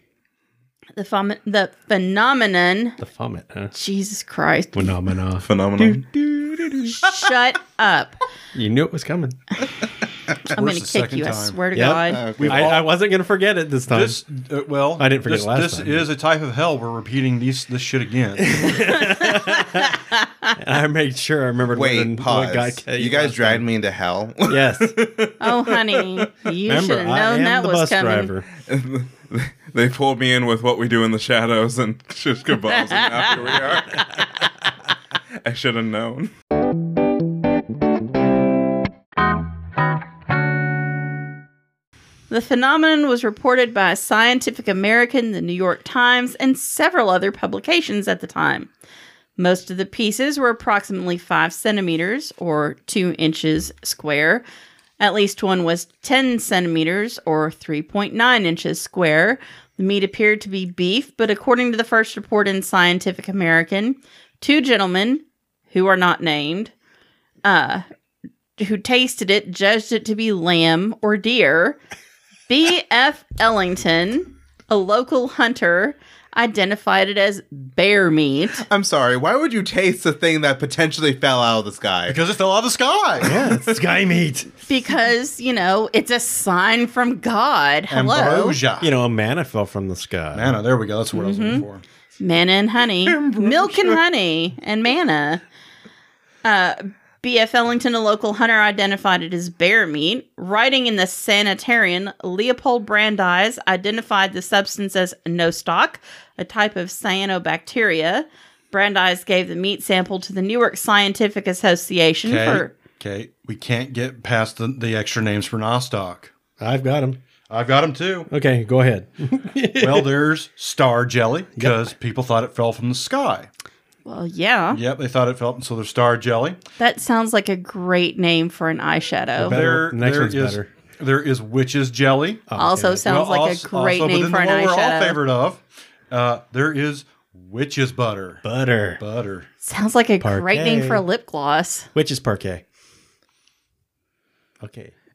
The, pho- the phenomenon. The vomit, huh? Jesus Christ. Phenomena. Phenomenal. Shut up. You knew it was coming. I'm going to the kick second you. I time. swear to Yep. God. We've I, all- I wasn't going to forget it this time. This uh, well, I didn't forget this, last This time. is a type of hell. We're repeating these this shit again. I made sure I remembered what, Wait, what pause. got killed You guys last dragged time. me into hell. Yes. Oh, honey. You should Remember, have I known am that the was bus coming. driver. they pulled me in with what we do in the shadows and shish kebabs, and now here we are. I should have known. The phenomenon was reported by Scientific American, the New York Times, and several other publications at the time. Most of the pieces were approximately five centimeters or two inches square. At least one was 10 centimeters or 3.9 inches square. The meat appeared to be beef, but according to the first report in Scientific American, two gentlemen, who are not named, uh, who tasted it judged it to be lamb or deer. B.F. Ellington, a local hunter, identified it as bear meat. I'm sorry. Why would you taste the thing that potentially fell out of the sky? because it fell out of the sky. Yeah, it's sky meat. because you know it's a sign from God. Hello, Ambrosia. You know, a manna fell from the sky. Manna, there we go. That's what I Mm-hmm. was looking for. manna and honey, milk and honey, and manna. Uh, B.F. Ellington, a local hunter, identified it as bear meat. Writing in the Sanitarian, Leopold Brandeis identified the substance as nostoc, a type of cyanobacteria. Brandeis gave the meat sample to the New York Scientific Association Okay. for. Okay. We can't get past the, the extra names for Nostoc. I've got him. I've got them too. Okay, go ahead. well, there's star jelly because people thought it fell from the sky. Well, yeah, Yep, they thought it fell, and so there's star jelly. that sounds like a great name for an eyeshadow. Better- There, next there one's is- better. there is witch's jelly. also sounds Well, like als- a great also name within for an the one We're all eyeshadow. favorite of. Uh, there is witch's butter. Butter, Butter. Sounds like a great name Parquet. for a lip gloss. which is parquet. Okay.